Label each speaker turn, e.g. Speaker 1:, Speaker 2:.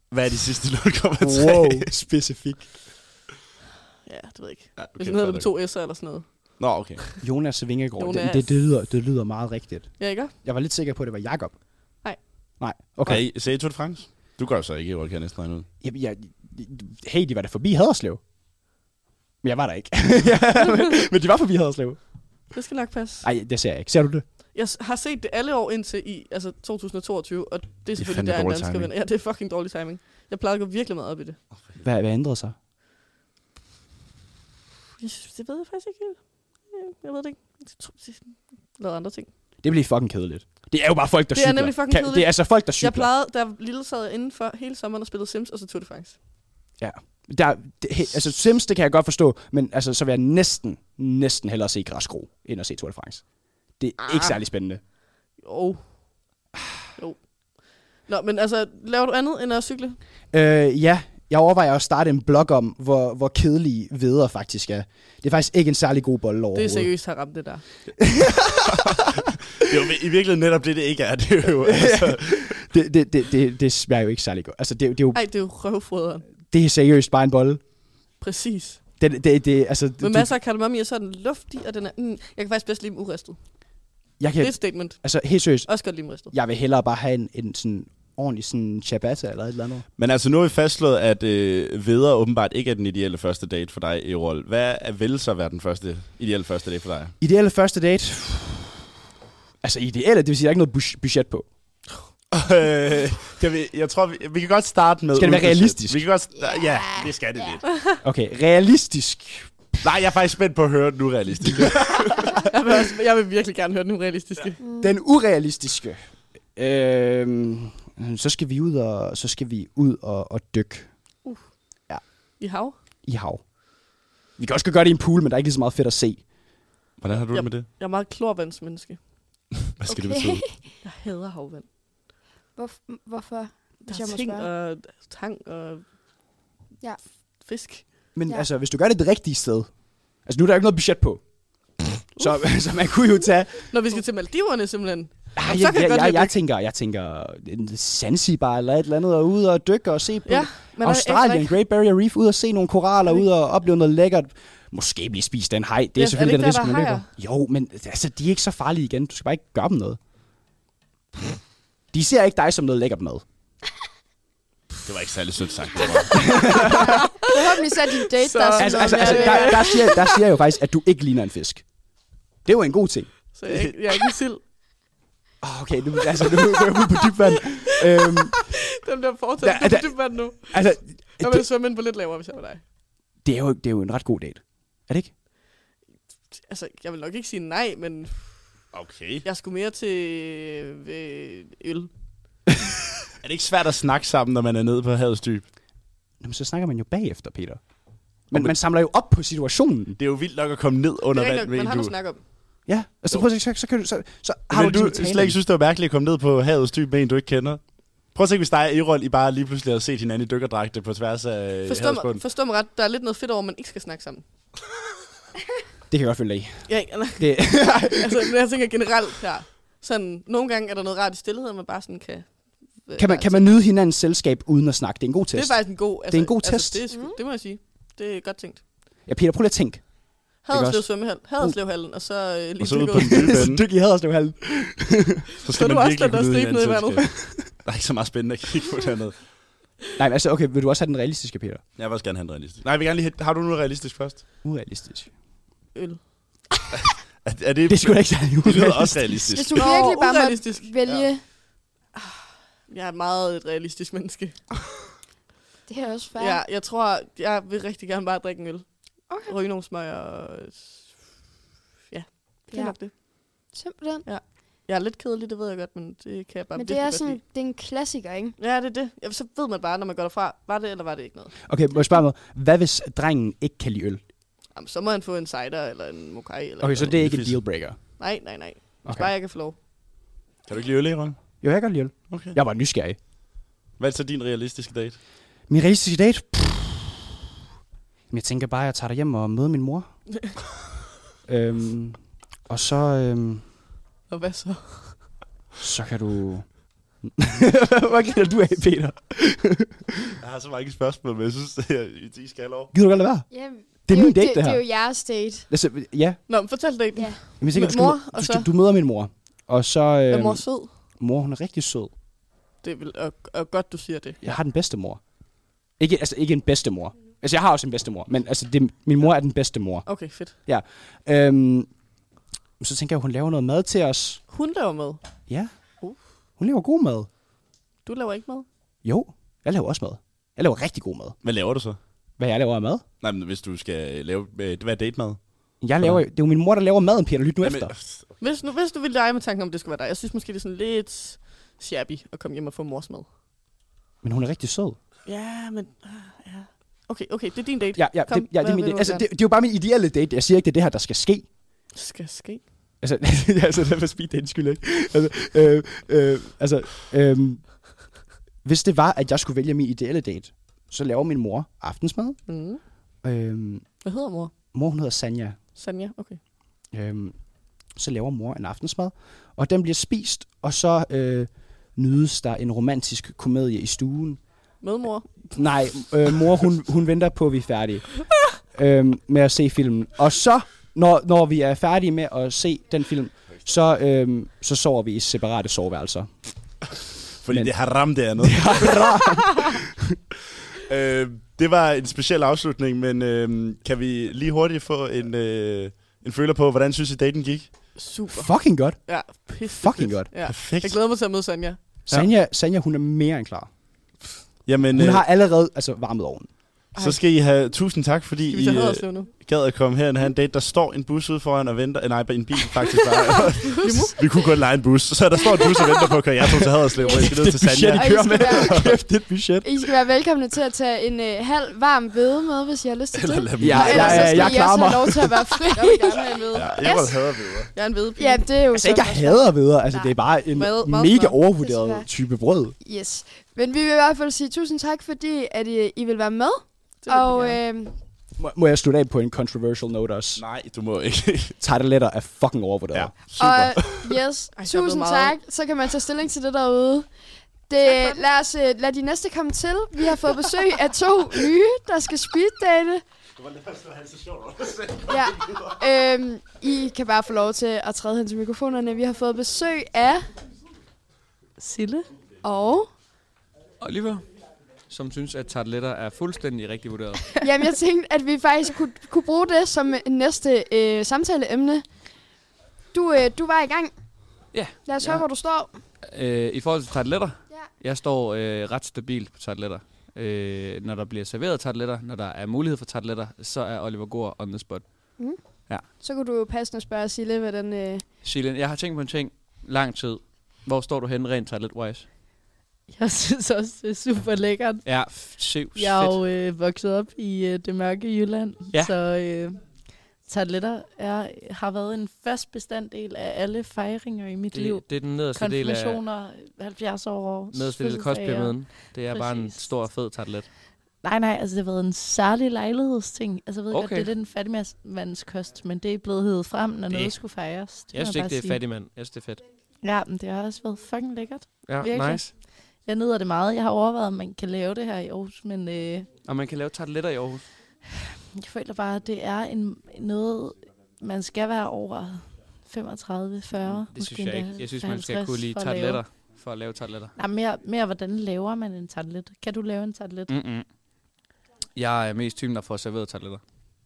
Speaker 1: Hvad er de sidste 0,3?
Speaker 2: Wow, specifik.
Speaker 3: Ja, det ved jeg ikke.
Speaker 1: Ja,
Speaker 3: Hvis
Speaker 1: okay,
Speaker 3: han hedder det med
Speaker 1: fair
Speaker 3: to
Speaker 1: nok.
Speaker 3: S'er eller sådan noget.
Speaker 1: Nå, okay.
Speaker 2: Jonas Vingegaard.
Speaker 3: Jonas.
Speaker 2: Det, det, det, lyder, det lyder meget rigtigt.
Speaker 3: Ja, ikke?
Speaker 2: Jeg var lidt sikker på, at det var Jakob.
Speaker 3: Nej.
Speaker 2: Nej,
Speaker 1: okay.
Speaker 2: okay.
Speaker 1: Er I, ser I Tour de France? Du gør jo så ikke, hvor kan jeg næsten regne ud.
Speaker 2: Jamen, jeg, hey, de var da forbi Haderslev. Men jeg var der ikke. ja, men, men de var forbi Haderslev.
Speaker 3: Det skal nok passe.
Speaker 2: Nej, det ser jeg ikke. Ser du det?
Speaker 3: Jeg s- har set det alle år indtil i altså 2022, og det er selvfølgelig
Speaker 1: fandme
Speaker 3: der, en
Speaker 1: dårlig
Speaker 3: dansker
Speaker 1: timing.
Speaker 3: vinder. Ja, det er fucking dårlig timing. Jeg plejede at gå virkelig meget op i det.
Speaker 2: Hvad, hvad ændrede sig?
Speaker 3: Jeg synes, det ved jeg faktisk ikke helt. Ja, Jeg ved det ikke. Jeg tror, det er lavet andre ting.
Speaker 2: Det bliver fucking kedeligt. Det er jo bare folk, der
Speaker 3: Det er
Speaker 2: cykler.
Speaker 3: nemlig fucking kedeligt.
Speaker 2: Det er altså folk, der cykler.
Speaker 3: Jeg plejede, da jeg var lille sad jeg indenfor hele sommeren og spillede Sims, og så Tour de France.
Speaker 2: Der, det, he, altså Sims, det kan jeg godt forstå, men altså, så vil jeg næsten, næsten hellere se Græskro, end at se Tour de France. Det er ah. ikke særlig spændende. Oh.
Speaker 3: Jo. Jo. Nå, men altså, laver du andet end at cykle?
Speaker 2: Øh, ja, jeg overvejer at starte en blog om, hvor, hvor kedelige veder faktisk er. Det er faktisk ikke en særlig god bolle
Speaker 3: Det er
Speaker 2: overhovedet.
Speaker 3: seriøst har ramt det der.
Speaker 1: Det er jo i virkeligheden netop det, det ikke er. Det er jo, altså,
Speaker 2: Det, det, det, det, det smager jo ikke særlig godt. Altså, det, er jo- det, er jo,
Speaker 3: Ej, det er jo røvfoderen.
Speaker 2: det er seriøst bare en bolle.
Speaker 3: Præcis.
Speaker 2: Det, det, det, altså, det,
Speaker 3: Med
Speaker 2: det-
Speaker 3: masser af kardemomme i, og så er den luftig, og den er... Mm, jeg kan faktisk bedst lide dem uristet.
Speaker 2: jeg
Speaker 3: Det er
Speaker 2: kan,
Speaker 3: et statement.
Speaker 2: altså, helt seriøst,
Speaker 3: Også godt lide dem ristet.
Speaker 2: jeg vil hellere bare have en, en sådan ordentlig sådan ciabatta eller et eller andet.
Speaker 1: men altså, nu har vi fastslået, at øh, veder åbenbart ikke er den ideelle første date for dig, Erol. Hvad er vel så være den første, ideelle første date for dig?
Speaker 2: Ideelle første date? Altså ideelle, det vil sige, der er ikke noget bus- budget på.
Speaker 1: Øh, kan vi, jeg tror, vi, vi kan godt starte med...
Speaker 2: Skal det være
Speaker 1: uden budget.
Speaker 2: realistisk?
Speaker 1: Vi kan godt... sta- Ja, det skal det lidt.
Speaker 2: Okay, realistisk.
Speaker 1: Nej, jeg er faktisk spændt på at høre den urealistiske.
Speaker 3: Jeg vil, også, jeg vil virkelig gerne høre den urealistiske. Ja.
Speaker 2: Den urealistiske. Øhm, så skal vi ud og så skal vi ud og, og dykke
Speaker 3: I hav?
Speaker 2: i hav. Vi kan også godt gøre det i en pool, men der er ikke lige så meget fedt at se.
Speaker 1: Hvordan har du
Speaker 3: det
Speaker 1: med det?
Speaker 3: Jeg er meget klorvandsmenneske.
Speaker 1: Hvad skal okay. det
Speaker 4: Okay.
Speaker 1: betyde?
Speaker 3: Jeg hader havvand.
Speaker 4: Hvor, hvorfor?
Speaker 3: Der
Speaker 4: Hvis jeg
Speaker 3: er
Speaker 4: må
Speaker 3: ting
Speaker 4: spørge.
Speaker 3: og tang og
Speaker 4: Ja.
Speaker 3: fisk.
Speaker 2: Men ja.
Speaker 4: Ja.
Speaker 2: altså, hvis du gør det det rigtige sted. Altså, nu er der jo ikke noget budget på. Så, så man kunne jo tage...
Speaker 3: Når vi skal til Maldiverne simpelthen.
Speaker 2: Ah,
Speaker 3: Jamen,
Speaker 2: jeg,
Speaker 3: så kan jeg
Speaker 2: jeg,
Speaker 3: godt
Speaker 2: jeg, jeg,
Speaker 3: lide at
Speaker 2: tænker, jeg tænker en Zanzibar eller et eller andet, og ud og dykke og se på
Speaker 3: Ja, men
Speaker 2: Australien, Great Barrier Reef, ud og se nogle koraller,
Speaker 3: Er det
Speaker 2: ud og opleve noget lækkert. Måske blive spist af en haj. Det er
Speaker 3: Ja, er
Speaker 2: selvfølgelig
Speaker 3: det
Speaker 2: den
Speaker 3: ikke der,
Speaker 2: risiko, man
Speaker 3: der er
Speaker 2: løber. Jo, men altså, de er ikke så farlige igen. Du skal bare ikke gøre dem noget. De ser ikke dig som noget lækkert mad.
Speaker 1: Det var ikke særlig sødt sagt. det var.
Speaker 4: Forhåbentlig så er din date,
Speaker 3: Så-
Speaker 4: der er sådan
Speaker 2: Altså,
Speaker 4: noget
Speaker 2: altså, altså
Speaker 4: med,
Speaker 2: der, der, siger, der siger jeg jo faktisk, at du ikke ligner en fisk. Det er jo en god ting.
Speaker 3: Så jeg, er ikke- jeg er ikke en sild.
Speaker 2: Oh, okay, nu, altså, nu går jeg ud på dybt vand. Øhm,
Speaker 3: Dem der fortsætter,
Speaker 2: Ja,
Speaker 3: ja, det
Speaker 2: der-
Speaker 3: er dybt vand nu.
Speaker 2: altså,
Speaker 3: Jeg vil
Speaker 2: det,
Speaker 3: svømme ind på lidt lavere, hvis jeg var dig.
Speaker 2: det, er jo, det er jo en ret god date. Er det ikke?
Speaker 3: Altså, jeg vil nok ikke sige nej, men
Speaker 1: Okay.
Speaker 3: jeg skulle mere til øh, øl.
Speaker 1: Er det ikke svært at snakke sammen, når man er nede på havets dyb?
Speaker 2: Jamen, så snakker man jo bagefter, Peter. Men man samler jo op på situationen.
Speaker 1: Det er jo vildt nok at komme ned
Speaker 3: Det
Speaker 1: under
Speaker 3: er
Speaker 1: vand,
Speaker 3: rigtigt, nok,
Speaker 1: men
Speaker 3: man har
Speaker 1: du...
Speaker 3: noget at snakke om.
Speaker 2: Ja, altså, prøv at se, så, så, kan du, så, så har
Speaker 1: Men
Speaker 2: du,
Speaker 1: du
Speaker 2: ligesom talen.
Speaker 1: slet ikke synes, det var mærkeligt at komme ned på havets dyb med en, du ikke kender? Prøv at se, hvis dig og Erol, I bare lige pludselig havde set hinanden i dykkerdragte på tværs af
Speaker 3: Forstå mig,
Speaker 1: havets
Speaker 3: forstå mig ret, der er lidt noget fedt over, at man ikke skal snakke sammen.
Speaker 2: Det kan jeg godt følge dig i.
Speaker 3: Ja, eller,
Speaker 2: Det,
Speaker 3: altså, men jeg tænker generelt her. Sådan, nogle gange er der noget rart i stillhed, og man bare sådan kan... øh,
Speaker 2: kan, man,
Speaker 3: være
Speaker 2: kan man nyde hinandens selskab uden at snakke? Det er en god
Speaker 3: Det er
Speaker 2: test.
Speaker 3: faktisk en god... Altså,
Speaker 2: en god
Speaker 4: Mm.
Speaker 3: altså,
Speaker 2: test.
Speaker 3: Det, er sgu, det må jeg sige. Det er godt tænkt.
Speaker 2: Ja, Peter, prøv lige at tænke.
Speaker 3: Haderslev svømmehal, Haderslevhallen, og så øh, lige
Speaker 1: Og så ud på
Speaker 3: Dyrgården.
Speaker 1: den lille bane.
Speaker 2: Dyk i Haderslev-hallen.
Speaker 1: Så
Speaker 3: Skal du også lade dig
Speaker 1: kunne nyde
Speaker 3: stribe ned i vandet?
Speaker 1: landskab. Der er ikke så meget spændende at kigge på dernede.
Speaker 2: Nej, men altså, okay, vil du også have den realistiske, Peter?
Speaker 1: Jeg vil også gerne have en realistisk. Nej, jeg vil gerne lige have, har du noget realistisk først?
Speaker 2: Urealistisk.
Speaker 3: Øl.
Speaker 1: Er, er det,
Speaker 2: Det skulle da ikke særlig
Speaker 1: det lyder også
Speaker 2: urealistisk.
Speaker 1: realistisk.
Speaker 4: Hvis du virkelig bare måtte
Speaker 3: urealistisk. Ah,
Speaker 4: vælge...
Speaker 3: Jeg er et meget et realistisk menneske.
Speaker 2: altså-
Speaker 4: Det er også fair.
Speaker 3: Ja, jeg tror, jeg vil rigtig gerne bare drikke en øl.
Speaker 4: Okay.
Speaker 3: Ryge nogle smøger og... Ja, det er
Speaker 4: Ja.
Speaker 3: nok det.
Speaker 4: Simpelthen.
Speaker 3: Jeg er lidt kedelig, det ved jeg godt, men det kan jeg bare
Speaker 4: Men det
Speaker 3: virkelig
Speaker 4: er
Speaker 3: godt
Speaker 4: sådan,
Speaker 3: lide.
Speaker 4: det er en klassiker, ikke?
Speaker 3: Ja, det er det. Ja, så ved man bare, når man går derfra, var det eller var det ikke noget.
Speaker 2: Okay, må jeg spørge mig, hvad hvis drengen ikke kan lide øl?
Speaker 3: Jamen, så må han få en cider eller en mokai. Eller
Speaker 2: Okay, så det er ikke en
Speaker 1: Fisk.
Speaker 2: dealbreaker.
Speaker 3: Nej, nej, nej. Hvis
Speaker 2: Okay.
Speaker 3: bare jeg kan få lov.
Speaker 1: Kan du ikke lide øl, Eron?
Speaker 2: Jo, jeg kan godt lide øl.
Speaker 1: Okay.
Speaker 2: Jeg var nysgerrig.
Speaker 1: Hvad er så din realistiske date?
Speaker 2: Min realistiske date? Pff. Jamen, jeg tænker bare, at jeg tager dig hjem og møder min mor. øhm, og så, øhm,
Speaker 3: Og hvad så?
Speaker 2: så kan du... Hvad griner du af, Peter?
Speaker 1: Jeg har så mange spørgsmål, men jeg synes, at I skal over.
Speaker 2: Gider du godt lade være?
Speaker 4: Ja,
Speaker 2: Det er min date,
Speaker 4: det,
Speaker 2: det
Speaker 4: det
Speaker 2: her.
Speaker 4: er jo jeres date.
Speaker 2: Altså, ja,
Speaker 3: Nå, men fortæl det ikke.
Speaker 4: Ja.
Speaker 3: Ja.
Speaker 2: men jeg tænker,
Speaker 3: Med
Speaker 2: du, skal,
Speaker 3: mor,
Speaker 2: møde-
Speaker 3: og
Speaker 2: du,
Speaker 3: så-
Speaker 2: skal, du møder min mor. Og så... Øhm,
Speaker 3: Er mor sød?
Speaker 2: mor, hun er rigtig sød.
Speaker 3: Det er vel, og, og godt, du siger det.
Speaker 2: Jeg har den bedste mor. Ikke, altså, ikke en bedste mor. Altså, jeg har også en bedste mor, men altså, det, min mor er den bedste mor.
Speaker 3: Okay, fedt.
Speaker 2: Øhm, så tænker jeg, hun laver noget mad til os.
Speaker 3: Hun laver mad.
Speaker 2: Ja.
Speaker 3: Uh.
Speaker 2: Hun laver god mad.
Speaker 3: Du laver ikke mad.
Speaker 2: Jo, jeg laver også mad. Jeg laver rigtig god mad.
Speaker 1: Hvad laver du så?
Speaker 2: Hvad jeg laver af mad?
Speaker 1: Nej, men hvis du skal lave... øh, Hvad er date mad?
Speaker 2: Jeg laver, det er jo min mor, der laver maden, Peter. Lyt nu efter.
Speaker 1: øh,
Speaker 3: Hvis nu, hvis du ville lege med tanken om, det skulle være dig. Jeg synes måske, det er sådan lidt shabby at komme hjem og få mors mad.
Speaker 2: Men hun er rigtig sød.
Speaker 3: Ja, men... ah, Ja. Okay, okay, det er din date.
Speaker 2: Ja, ja,
Speaker 3: Kom,
Speaker 2: det, ja, det
Speaker 3: hvad
Speaker 2: er min
Speaker 3: vil
Speaker 2: date.
Speaker 3: du
Speaker 2: Altså,
Speaker 3: gerne?
Speaker 2: det, det, er jo bare min ideelle date. Jeg siger ikke, det er det her, der skal ske.
Speaker 3: Skal ske.
Speaker 2: Altså, altså det er for speed dating skyld, ikke? Altså, øh, øh, altså øh, hvis det var, at jeg skulle vælge min ideelle date, så laver min mor aftensmad.
Speaker 3: Mm.
Speaker 2: Øh,
Speaker 3: Hvad hedder mor?
Speaker 2: mor, hun hedder Sanja.
Speaker 3: Sanja, okay.
Speaker 2: Øh, så laver mor en aftensmad, og den bliver spist, og så øh, nydes der en romantisk komedie i stuen.
Speaker 3: Med mor.
Speaker 2: Nej, øh, mor, hun, hun venter på, at vi er færdige øh, med at se filmen. Og så, når, når vi er færdige med at se den film, så, øh, så sover vi i separate soveværelser.
Speaker 1: Fordi
Speaker 2: Men-
Speaker 1: men... det har ramt det andet. øh, det var en speciel afslutning, men øh, kan vi lige hurtigt få en, øh, en føler på, hvordan synes I daten gik?
Speaker 3: Super.
Speaker 2: Fucking godt.
Speaker 3: Ja, pisse
Speaker 2: Fucking
Speaker 3: fedt.
Speaker 2: godt.
Speaker 3: Ja.
Speaker 1: Perfekt.
Speaker 3: Jeg glæder mig til at møde Sanja.
Speaker 2: Sanja, Sanja, hun er mere end klar.
Speaker 1: Jamen,
Speaker 2: Hun
Speaker 1: øh,
Speaker 2: har allerede altså, varmet ovnen.
Speaker 1: så skal I have tusind tak, fordi
Speaker 3: Skal vi
Speaker 1: I
Speaker 3: tage
Speaker 1: øh,
Speaker 3: Haderslev nu?
Speaker 1: gad at komme her og have en date. Der står en bus ude foran og venter. Eh, Nej, en bil faktisk bare. vi kunne godt lege en bus. Så der står en bus og venter på, at køre jer to til Haderslev, hvor I skal ned til Sanja.
Speaker 4: Og I skal, være,
Speaker 2: Kæft, det er et budget.
Speaker 4: I skal være velkomne til at tage en øh, halv varm hvede med, hvis I har lyst til det.
Speaker 1: Eller lad dem.
Speaker 2: Ja,
Speaker 4: Og
Speaker 2: ja,
Speaker 4: ellers så
Speaker 2: ja,
Speaker 4: skal
Speaker 2: jeg
Speaker 4: I
Speaker 2: klarer
Speaker 4: også
Speaker 2: mig.
Speaker 4: have lov til at være fri.
Speaker 3: Jeg vil gerne have en hvide.
Speaker 1: Ja, jeg
Speaker 4: Yes.
Speaker 1: yes. hader videre.
Speaker 3: Jeg er en hvide pige.
Speaker 4: Ja, det er jo
Speaker 2: Altså ikke, jeg
Speaker 4: sundt.
Speaker 2: hader videre. Altså,
Speaker 4: Nej.
Speaker 2: det er bare en
Speaker 3: Meget- meget
Speaker 2: mega
Speaker 3: smart.
Speaker 2: overvurderet
Speaker 4: Desværre.
Speaker 2: type brød.
Speaker 4: Yes. Men vi vil i hvert fald sige tusind tak, fordi at øh, I, I vil være med.
Speaker 3: Det vil vi
Speaker 4: og
Speaker 3: gerne.
Speaker 4: øh,
Speaker 2: Må, må jeg slutte af på en controversial note også?
Speaker 1: Nej, du må ikke.
Speaker 2: Tarteletter er fucking overvurderet.
Speaker 1: ja,
Speaker 2: Ja.
Speaker 4: Og øh, yes,
Speaker 1: super.
Speaker 3: Ej, der er blevet
Speaker 4: tusind tak.
Speaker 3: meget.
Speaker 4: Så kan man tage stilling til det derude. Det, lad, os, øh, lad de næste komme til. Vi har fået besøg af to nye, der skal speeddate. Ja, øhm, I kan bare få lov til at træde hen til mikrofonerne. Vi har fået besøg af
Speaker 5: Sille?
Speaker 4: og...
Speaker 6: Oliver, som synes, at tartletter er fuldstændig rigtig vurderet.
Speaker 4: Jamen, jeg tænkte, at vi faktisk kunne, kunne bruge det som næste øh, samtaleemne. Du, øh, du var i gang.
Speaker 6: Ja.
Speaker 4: Lad os
Speaker 6: Ja.
Speaker 4: høre, hvor du står.
Speaker 6: Øh, I forhold til tartletter,
Speaker 4: Ja.
Speaker 6: jeg står øh, ret stabilt på tartletter. Øh, når der bliver serveret tartletter, når der er mulighed for tartletter, så er Oliver Gore on the spot.
Speaker 7: Mm.
Speaker 4: Så kunne du jo passende spørge Sille, hvordan... Øh,
Speaker 6: Silien, jeg har tænkt på en ting lang tid. Hvor står du henne rent tartlet-wise?
Speaker 7: Jeg synes også, det er super lækkert.
Speaker 6: Ja, f- syv,
Speaker 7: Jeg er
Speaker 6: fedt.
Speaker 7: jo øh, vokset op i øh, det mørke Jylland,
Speaker 6: Ja.
Speaker 7: så øh, tartletter er, har været en fast bestanddel af alle fejringer i mit det, liv.
Speaker 6: Det, det er den nederste del af
Speaker 7: Konfirmationer, 70 år,
Speaker 6: nederste del af kostpyramiden. Det er bare en
Speaker 7: Præcis.
Speaker 6: stor, fed tartlet.
Speaker 7: Nej, nej, altså det har været en særlig lejlighedsting. Altså jeg ved okay.
Speaker 6: Okay.
Speaker 7: godt, det er den fattigmandskost, men det er blevet hævet frem, når
Speaker 6: Det-
Speaker 7: det. noget skulle fejres. må
Speaker 6: Jeg synes
Speaker 7: bare
Speaker 6: ikke, det er
Speaker 7: sige.
Speaker 6: fattig, mand. Jeg synes, det er fedt.
Speaker 7: Ja, men det har også været fucking lækkert.
Speaker 6: Ja,
Speaker 7: Virkelig.
Speaker 6: nice.
Speaker 7: Jeg nyder det meget. Jeg har overvejet, om man kan lave det her i Aarhus, men øh,
Speaker 6: Og man kan lave tartletter i Aarhus.
Speaker 7: Jeg føler bare, at det er en, noget, man skal være over 35, 40.
Speaker 6: Mm, Det synes
Speaker 7: måske endda
Speaker 6: jeg ikke. Jeg synes, man skal
Speaker 7: 50
Speaker 6: kunne lide
Speaker 7: for at lave-
Speaker 6: tartletter, for at lave tartletter.
Speaker 7: Nej, mere, mere, hvordan laver man en tartlet? Kan du lave en tartlet?
Speaker 6: Mm-mm. Jeg er mest typen, der får serveret tartletter.